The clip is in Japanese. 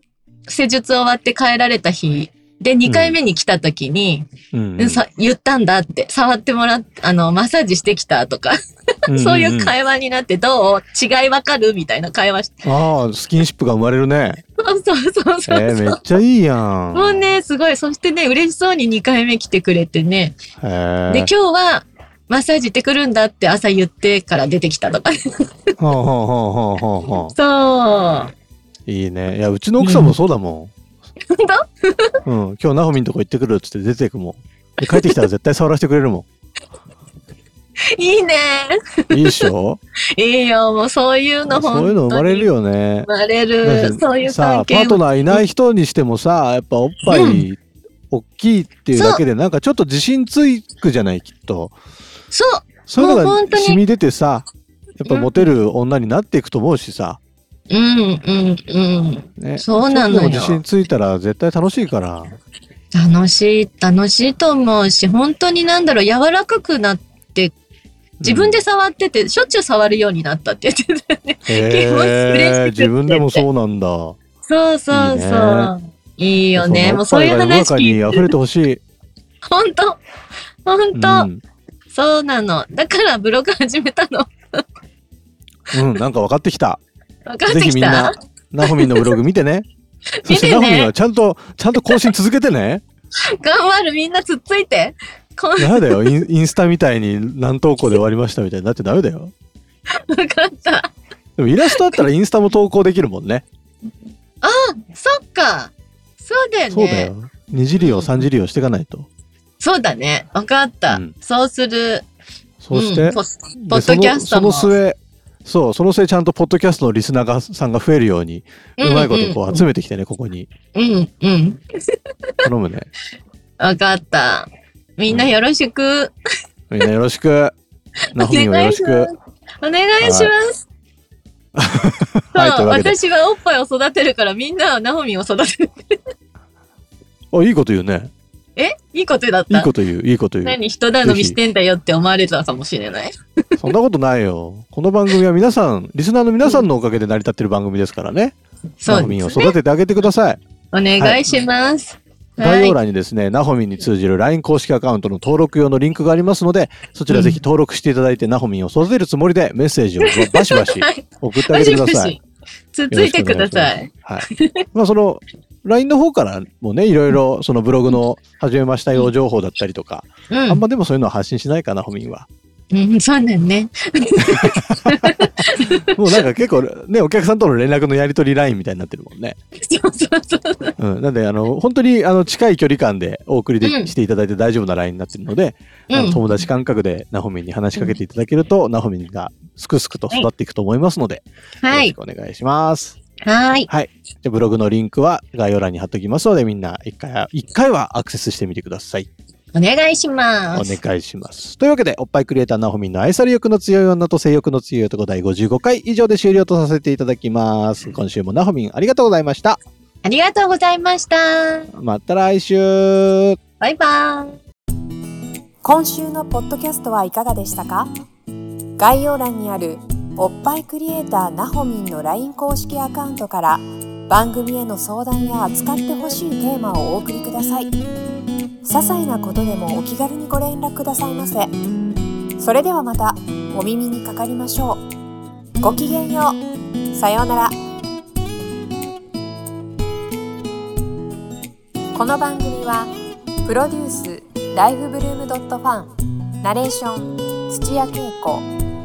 施術終わって帰られた日、で、2回目に来た時に、うんうんさ言ったんだって、触ってもらっあの、マッサージしてきたとか、そういう会会話になって、どう違いわかるみたいな会話しああ、スキンシップが生まれるね。そうそうそうえそう。ー、めっちゃいいやん。もうね、すごい。そしてね、嬉しそうに2回目来てくれてね。へで、え今。日は、マッサージ行ってくるんだって朝言ってから出てきたとか。 ほうほうほうほうほうほそう。う。いいね。いや、うちの奥さんもそうだも本当ん。 うん。今日、ナホミンとこ行ってくるっつって出てくもん。で帰ってきたら絶対触らせてくれるもいいね。ん。いいでしょいいよ、もうそういうのそういうの生まれる。よね本。当に生まれだる。ってそういうさあ関パ係ートも。ナーいない人にしてもさやっぱおっぱい、大きいっていうだけでなんかちょっと自信つくじゃないきっとそう。そういうのもう本が当に染み出てさやっぱうんモテる女になっていくと思うしさ、うん、うん、うん。ね、そうなのちょっとでもよ自信ついたら絶対楽しいから楽しい、楽しいと思うし、本当になんだろう、柔らかくなって、自分で触ってて、しょっちゅう触るようになったって言ってたね。うんへ気持ちえ嬉しくて自分でもそうなんだそうそうそう。いいよね。もうそういうのおっぱいが世の話中に聞い溢れてほしい、本当本う当、んそうなの。だからブログ始めたの。うん、なんか分かってきた分かっぜてひきみんなたナホミンのブログ見て ねそしてナホミンはちゃんとちゃんと更新続けてね頑張る、みんなつっついて。こんダメだよインインスタみたいに何投稿で終わりましたみたいになってダメだよ分かった。でもイラストだったらインスタも投稿できるもんねそっか。そうだよね。そうだよ二次利用三次利用していかないとそうだね。分かった。うんそうする。そうして、うんでポポッドキャストそのもその末そうその末ちゃんとポッドキャストのリスナーがさんが増えるようにうまいことこう集めてきてねここにうんうん。頼むね分かった。みんなよろしく。みんなよろし くナホミンをよろしくお願いしお願いします。はいといそうう、わけで私はおっぱいを育てるから、みんなはナホミンを育てる。あいいこと言うねえいいことだったいいこと言ういいこと言う何人頼みしてんだよって思われたかもしれ ない。そんなことないよこの番組は皆さんリスナーの皆さんのおかげで成り立ってる番組ですからねそナホうミンでをすね。育ててあげてくださいお願いします。概要欄にですね、ナホミンに通じる LINE 公式アカウントの登録用のリンクがありますので、そちらぜひ登録していただいて、ナホミンを育てるつもりでメッセージをバシ バシはい。送ってあもげてしくだもさい し。。続いてください。はい。まあその LINE の方からもね、いろいろそのブログの始めましたよ情報だったりとか、うあんん。までもそういうのは発信しないかな、ホミンは。うん、そうなんね。もうなんか結構ね、お客さんとの連絡のやり取り LINE みたいになってるもんね。そうそうそう。うん。なんで、あの、本当にあの近い距離感でお送りで、うんしていただいて大丈夫な LINE になってるので、うあのん。友達感覚でナホミンに話しかけていただけると、ナホミンがすくすくと育っていくと思いますので、よはい。ろしくお願いします。はい。じゃあブログのリンクは概要欄に貼っときますので、みんな一回、一回はアクセスしてみてください。お願いしまおす。願いします。というわけで、おっぱいクリエイターなほみんの愛され欲の強い女と性欲の強い男第55回以上で終了とさせていただきます。今週もなほみんありがとうございました。ありがとうございました。また来週。バイバーイ。今週のポッドキャストはいかがでしたか概要欄にあるおっぱいクリエイターなほみんの LINE 公式アカウントから番組への相談や扱ってほしいテーマをお送りください些細なことでもお気軽にご連絡くださいませそれではまたお耳にかかりましょうごきげんようさようならこの番組は「プロデュースライフブルームドットファンナレーション土屋恵子